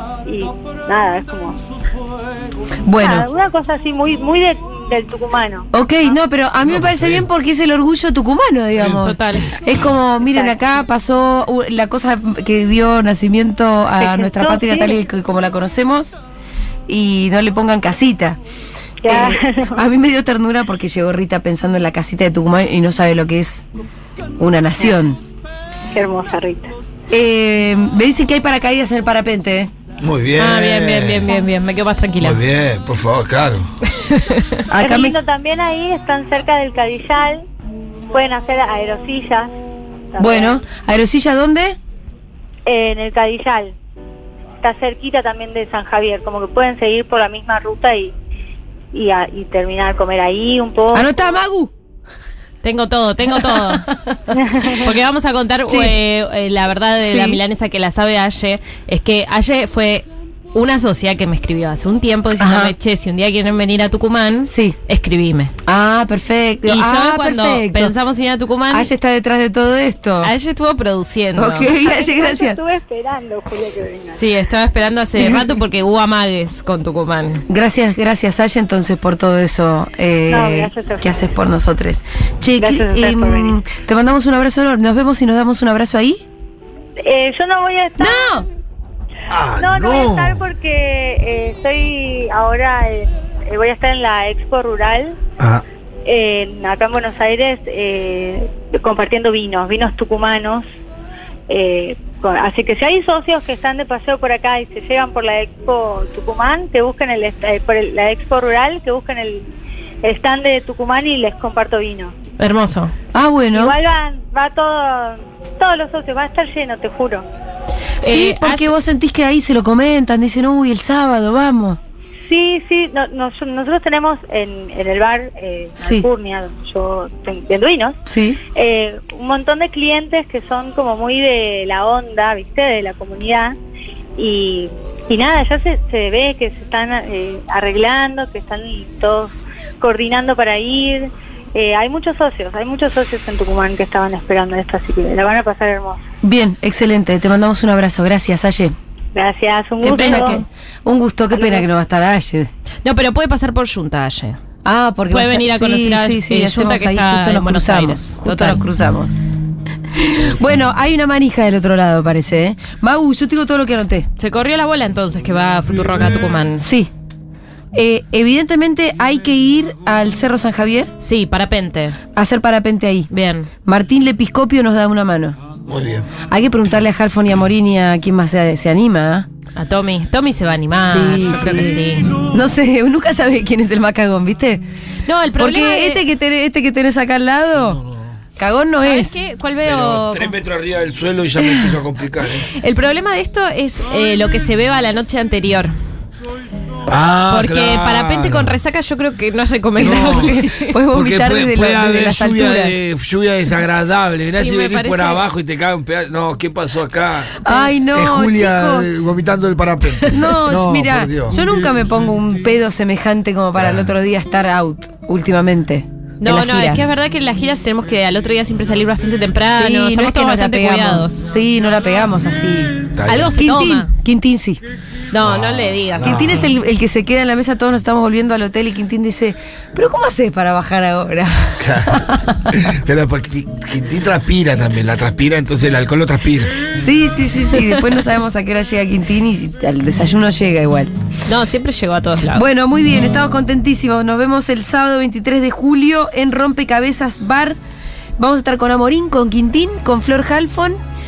y nada, es como... nada, Bueno. una cosa así muy muy de- del tucumano. Ok, Ah. no, pero a mí me parece bien porque es el orgullo tucumano, digamos. Total. Es como, miren, acá pasó uh, la cosa que dio nacimiento a Exacto, nuestra patria sí. tal y que- como la conocemos y no le pongan casita. Claro. Eh, a mí me dio ternura porque llegó Rita pensando en la casita de Tucumán y no sabe lo que es una nación. Qué hermosa Rita. Eh, me dicen que hay paracaídas en el parapente. ¿eh? Muy bien. Ah, bien, bien, bien, bien, bien. Me quedo más tranquila. Muy bien, por favor, claro. Acá me- es lindo también ahí, están cerca del Cadillal, pueden hacer aerosillas. también. Bueno, ¿Aerosilla dónde? En el Cadillal. Está cerquita también de San Javier, como que pueden seguir por la misma ruta y, y, a- y terminar de comer ahí un poco. Anotá, Magu. Tengo todo, tengo todo. Porque vamos a contar Sí. eh, eh, la verdad de la Sí. milanesa que la sabe Aye. Es que Aye fue una sociedad que me escribió hace un tiempo Ajá. diciéndome, che, si un día quieren venir a Tucumán, Sí. escribime. Ah, perfecto. Y ah, yo cuando perfecto. pensamos en ir a Tucumán, Aye está detrás de todo esto. Aye estuvo produciendo. Ok, Aye, gracias. Estuve esperando, Julia, que venga. Sí, estaba esperando hace rato porque hubo amagues con Tucumán. Gracias, gracias Aye entonces por todo eso eh, No, gracias a que ustedes. haces por nosotros. Che, Gracias que- a ustedes em, por venir. te mandamos un abrazo enorme. Nos vemos y nos damos un abrazo ahí. Eh, yo no voy a estar. ¡No! Ah, No, no, voy a estar porque eh, estoy ahora, en- eh, voy a estar en la Expo Rural, Ah, en- acá en Buenos Aires, eh, compartiendo vinos, vinos tucumanos. eh, Con- Así que si hay socios que están de paseo por acá y se llegan por la Expo Tucumán, que busquen el, est- eh, por el- la Expo Rural, que busquen el stand de Tucumán y les comparto vino. Hermoso. Ah, bueno. Igual van, va todo, todos los socios, va a estar lleno, te juro. sí, Eh, porque hace- vos sentís que ahí se lo comentan, dicen, uy, el sábado, vamos. Sí, sí, no- nos- nosotros tenemos en, en el bar eh, Sí. Alcurnia, donde yo ten- vendo vinos, Sí. eh, un montón de clientes que son como muy de la onda, ¿viste? De la comunidad. Y, y nada, ya se, se ve que se están eh, arreglando, que están todos coordinando para ir. Eh, hay muchos socios, hay muchos socios en Tucumán que estaban esperando esto, así que la van a pasar hermoso. Bien, excelente. Te mandamos un abrazo. Gracias, Aye. Gracias, un Qué gusto. pena que, un gusto, qué pena que no va a estar Aye. No, pero puede pasar por Junta ayer. Ah, porque Puede va a estar- venir a conocer a- sí, sí, sí, eh, hacemos Junta que ahí, está justo en nos Buenos cruzamos, Aires. Justo Total. nos cruzamos. Bueno, hay una manija del otro lado, parece, ¿eh? Mau, yo te digo todo lo que anoté. Se corrió la bola entonces que va a Futuroca a Tucumán. Sí. Eh, evidentemente hay que ir al Cerro San Javier Sí, parapente. a hacer parapente ahí. Bien. Martín Lepiscopio nos da una mano. Muy bien. Hay que preguntarle a Harfon y a Morini a quién más se, se anima. ¿eh? A Tommy. Tommy se va a animar. Sí, yo creo que sí. No sé, nunca sabe quién es el más cagón, ¿viste? No, el problema Porque es- este, que tenés, este que tenés acá al lado, cagón no ¿Sabes es. qué? ¿Cuál Pero veo? tres metros arriba del suelo y ya me empiezo a complicar. ¿eh? El problema de esto es eh, lo que se beba la noche anterior. Ah, Porque claro. parapente con resaca yo creo que no es No, recomendable. Puedes porque vomitar puede, desde, puede la- desde haber las lluvia, alturas. de- lluvia desagradable. Mirá Sí, si me venís por parece- abajo y te cae un pedazo. No, ¿qué pasó acá? Ay, no, es Julia chico. eh, vomitando el parapente. No, por mira, Dios. Ah. yo nunca me pongo un pedo semejante como para el otro día estar out últimamente. en No, las no, es giras. que es verdad que en las giras tenemos que al otro día siempre salir bastante temprano. Sí, estamos no es que todos nos la bastante pegamos. cuidados. Sí, no la pegamos así. bien. Ah. Algo se Quintín, toma. Quintín sí. No, no le digas. Quintín es el, el que se queda en la mesa, todos nos estamos volviendo al hotel y Quintín dice, pero ¿cómo haces para bajar ahora? Pero porque Quintín transpira también, la transpira, entonces el alcohol lo transpira. sí, sí, sí, sí. Después no sabemos a qué hora llega Quintín y al desayuno llega igual. No, siempre llegó a todos lados. Bueno, muy bien, estamos contentísimos. Nos vemos el sábado 23 de julio en Rompecabezas Bar. Vamos a estar con Amorín, con Quintín, con Flor Halfon.